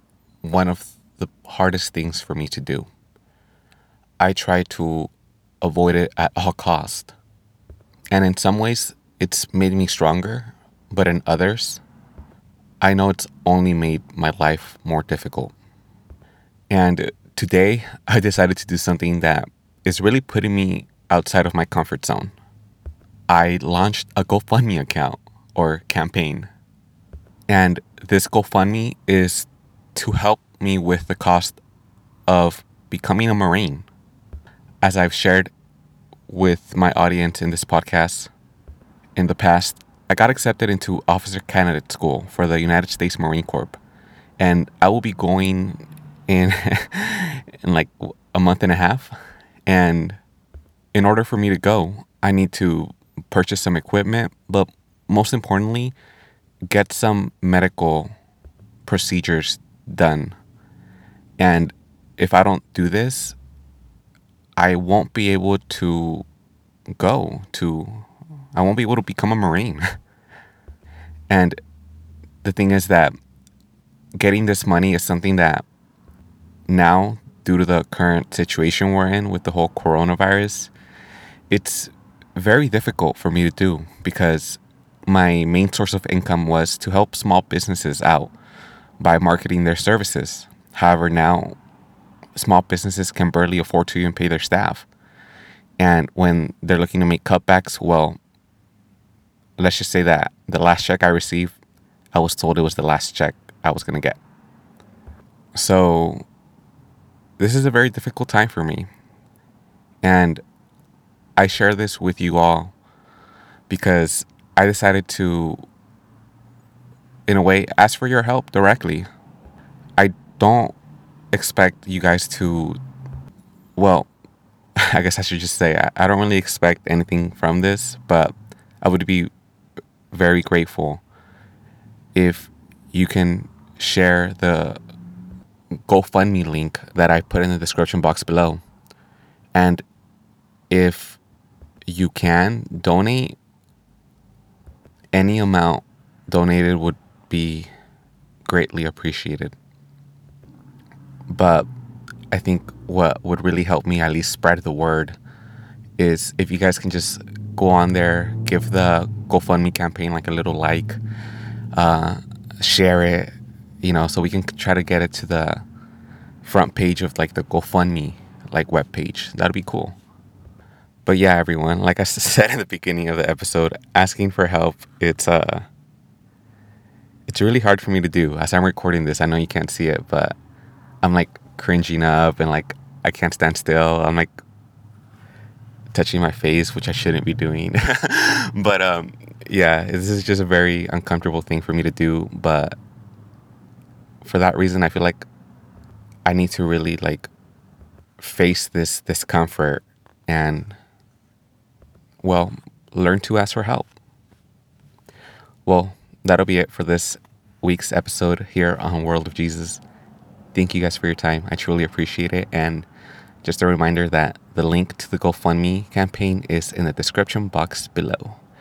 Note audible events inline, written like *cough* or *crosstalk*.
one of the hardest things for me to do. I try to avoid it at all cost. And in some ways, it's made me stronger, but in others, I know it's only made my life more difficult. And today, *laughs* I decided to do something that is really putting me outside of my comfort zone. I launched a GoFundMe account or campaign. And this GoFundMe is to help me with the cost of becoming a Marine. As I've shared with my audience in this podcast in the past, I got accepted into officer candidate school for the United States Marine Corps. And I will be going in *laughs* in like a month and a half. And in order for me to go, I need to purchase some equipment, but most importantly, get some medical procedures done. And if I don't do this, I won't be able to go to, I won't be able to become a Marine. *laughs* and the thing is that getting this money is something that now, due to the current situation we're in with the whole coronavirus, it's very difficult for me to do because my main source of income was to help small businesses out by marketing their services. However, now small businesses can barely afford to even pay their staff. And when they're looking to make cutbacks, well, let's just say that the last check I received, I was told it was the last check I was going to get. So, this is a very difficult time for me. And I share this with you all because I decided to, in a way, ask for your help directly. I don't expect you guys to, well, *laughs* I guess I should just say, I, I don't really expect anything from this, but I would be very grateful if you can share the GoFundMe link that I put in the description box below. And if you can donate any amount donated would be greatly appreciated. But I think what would really help me at least spread the word is if you guys can just go on there, give the GoFundMe campaign like a little like, uh, share it, you know, so we can try to get it to the front page of like the GoFundMe like web page. That'd be cool. But yeah, everyone, like I *laughs* said in the beginning of the episode, asking for help, it's uh it's really hard for me to do. As I'm recording this, I know you can't see it, but I'm like cringing up and like I can't stand still. I'm like touching my face, which I shouldn't be doing. *laughs* but um yeah, this is just a very uncomfortable thing for me to do, but for that reason I feel like I need to really like face this discomfort and well, learn to ask for help. Well, that'll be it for this week's episode here on World of Jesus. Thank you guys for your time. I truly appreciate it. And just a reminder that the link to the GoFundMe campaign is in the description box below.